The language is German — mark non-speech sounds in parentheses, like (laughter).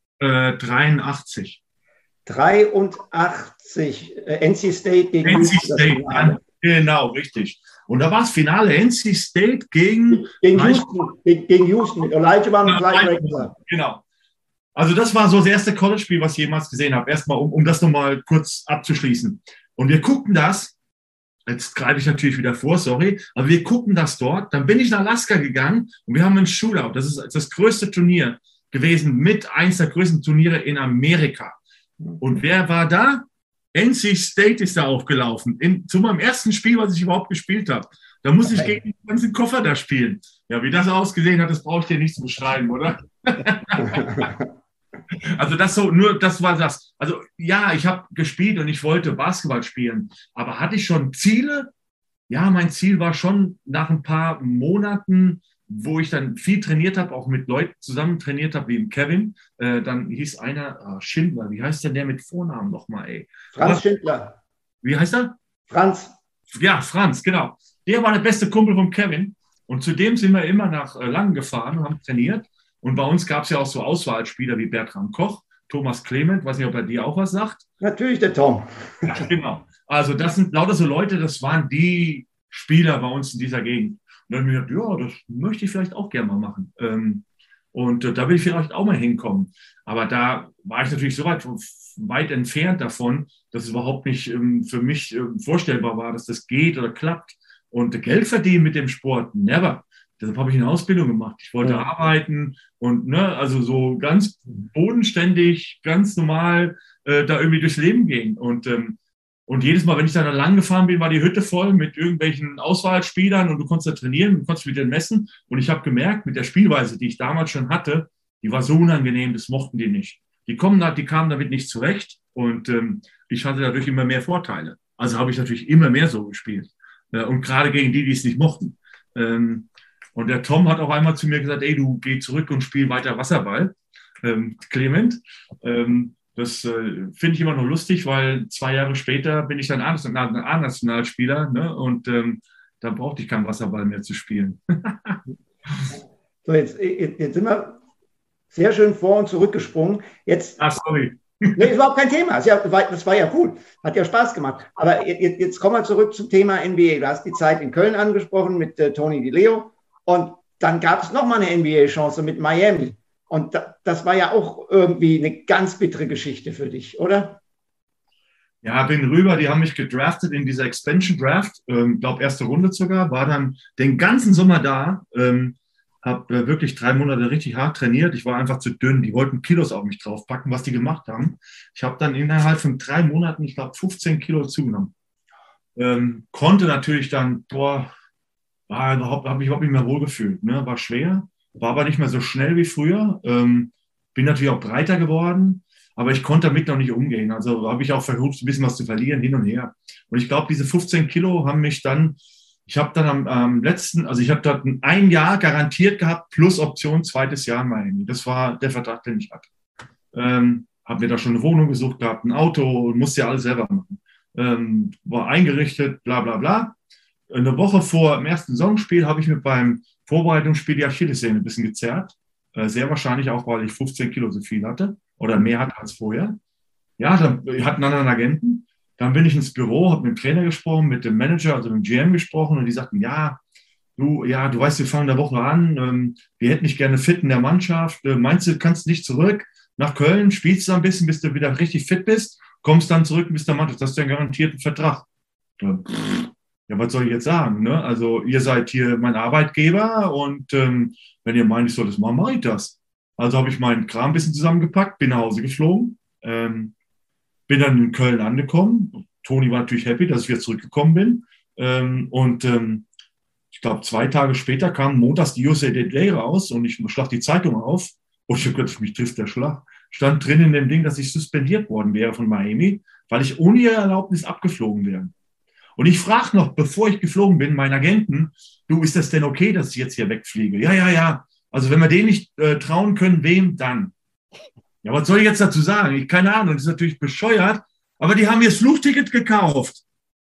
Äh, 83. 83. Äh, NC State gegen NC State, genau, richtig. Und da war das Finale NC State gegen. Gegen Houston, gegen, gegen Houston mit Elijah Van ja, Genau. Also, das war so das erste College-Spiel, was ich jemals gesehen habe. Erstmal, um, um das nochmal kurz abzuschließen. Und wir guckten das. Jetzt greife ich natürlich wieder vor, sorry. Aber wir gucken das dort. Dann bin ich nach Alaska gegangen und wir haben ein Shootout. Das ist das größte Turnier gewesen, mit eins der größten Turniere in Amerika. Und wer war da? NC State ist da aufgelaufen. In, zu meinem ersten Spiel, was ich überhaupt gespielt habe. Da muss ich gegen den ganzen Koffer da spielen. Ja, wie das ausgesehen hat, das brauche ich dir nicht zu beschreiben, oder? (laughs) also das so, nur das war das. Also ja, ich habe gespielt und ich wollte Basketball spielen. Aber hatte ich schon Ziele? Ja, mein Ziel war schon nach ein paar Monaten wo ich dann viel trainiert habe, auch mit Leuten zusammen trainiert habe, wie im Kevin. Äh, dann hieß einer ah, Schindler. Wie heißt denn der mit Vornamen nochmal, ey? Franz Schindler. Wie heißt er? Franz. Ja, Franz, genau. Der war der beste Kumpel von Kevin. Und zudem sind wir immer nach äh, Langen gefahren und haben trainiert. Und bei uns gab es ja auch so Auswahlspieler wie Bertram Koch, Thomas Clement, weiß nicht, ob er dir auch was sagt. Natürlich der Tom. Ja, genau. Also das sind lauter so Leute, das waren die Spieler bei uns in dieser Gegend. Und dann habe ich gedacht, ja, das möchte ich vielleicht auch gerne mal machen. Ähm, und äh, da will ich vielleicht auch mal hinkommen. Aber da war ich natürlich so weit, weit entfernt davon, dass es überhaupt nicht ähm, für mich ähm, vorstellbar war, dass das geht oder klappt. Und Geld verdienen mit dem Sport, never. Deshalb habe ich eine Ausbildung gemacht. Ich wollte ja. arbeiten und ne, also so ganz bodenständig, ganz normal äh, da irgendwie durchs Leben gehen. Und ähm, und jedes Mal, wenn ich dann lang gefahren bin, war die Hütte voll mit irgendwelchen Auswahlspielern und du konntest da trainieren, du konntest mit denen messen. Und ich habe gemerkt, mit der Spielweise, die ich damals schon hatte, die war so unangenehm, das mochten die nicht. Die, kommen, die kamen damit nicht zurecht und ähm, ich hatte dadurch immer mehr Vorteile. Also habe ich natürlich immer mehr so gespielt. Äh, und gerade gegen die, die es nicht mochten. Ähm, und der Tom hat auch einmal zu mir gesagt, ey, du geh zurück und spiel weiter Wasserball. Ähm, Clement. Ähm, das äh, finde ich immer noch lustig, weil zwei Jahre später bin ich dann A-Nationalspieler ne? und ähm, da brauchte ich keinen Wasserball mehr zu spielen. (laughs) so, jetzt, jetzt sind wir sehr schön vor und zurückgesprungen. Jetzt, ah, sorry. (laughs) Nee, ist überhaupt kein Thema. Das, war, das war ja gut. Hat ja Spaß gemacht. Aber jetzt, jetzt kommen wir zurück zum Thema NBA. Du hast die Zeit in Köln angesprochen mit äh, Tony Di Leo. Und dann gab es nochmal eine NBA-Chance mit Miami. Und das war ja auch irgendwie eine ganz bittere Geschichte für dich, oder? Ja, bin rüber, die haben mich gedraftet in dieser Expansion Draft, ähm, glaube erste Runde sogar, war dann den ganzen Sommer da, ähm, habe äh, wirklich drei Monate richtig hart trainiert. Ich war einfach zu dünn. Die wollten Kilos auf mich draufpacken, was die gemacht haben. Ich habe dann innerhalb von drei Monaten, ich glaube, 15 Kilo zugenommen. Ähm, konnte natürlich dann, boah, war überhaupt, habe ich überhaupt nicht mehr wohlgefühlt. Ne? War schwer war aber nicht mehr so schnell wie früher. Ähm, bin natürlich auch breiter geworden, aber ich konnte damit noch nicht umgehen. Also habe ich auch versucht, ein bisschen was zu verlieren, hin und her. Und ich glaube, diese 15 Kilo haben mich dann, ich habe dann am, am, letzten, also ich habe dort ein Jahr garantiert gehabt, plus Option zweites Jahr in Miami. Das war der Vertrag, den ich hatte. Ähm, habe mir da schon eine Wohnung gesucht gehabt, ein Auto, musste ja alles selber machen. Ähm, war eingerichtet, bla bla bla. Eine Woche vor dem ersten Saisonspiel habe ich mir beim Vorbereitungsspiel die Achillessehne ein bisschen gezerrt. Äh, sehr wahrscheinlich auch, weil ich 15 Kilo so viel hatte oder mehr hatte als vorher. Ja, dann hatten einen Agenten. Dann bin ich ins Büro, habe mit dem Trainer gesprochen, mit dem Manager, also mit dem GM gesprochen und die sagten, ja, du, ja, du weißt, wir fangen der Woche an, ähm, wir hätten dich gerne fit in der Mannschaft. Äh, meinst du, kannst nicht zurück nach Köln, spielst du ein bisschen, bis du wieder richtig fit bist, kommst dann zurück und bist der Mannschaft. Das ist ja einen garantierten Vertrag. Ja, ja, was soll ich jetzt sagen? Ne? Also ihr seid hier mein Arbeitgeber und ähm, wenn ihr meint, ich soll das machen, mache ich das. Also habe ich meinen Kram ein bisschen zusammengepackt, bin nach Hause geflogen, ähm, bin dann in Köln angekommen. Toni war natürlich happy, dass ich wieder zurückgekommen bin. Ähm, und ähm, ich glaube, zwei Tage später kam montags die USA Today raus und ich schlag die Zeitung auf und ich habe gedacht, mich trifft der Schlag. Stand drin in dem Ding, dass ich suspendiert worden wäre von Miami, weil ich ohne ihre Erlaubnis abgeflogen wäre. Und ich frage noch, bevor ich geflogen bin, meinen Agenten, du, ist das denn okay, dass ich jetzt hier wegfliege? Ja, ja, ja. Also wenn wir denen nicht äh, trauen können, wem dann? Ja, was soll ich jetzt dazu sagen? Ich, keine Ahnung, das ist natürlich bescheuert, aber die haben mir das Flugticket gekauft.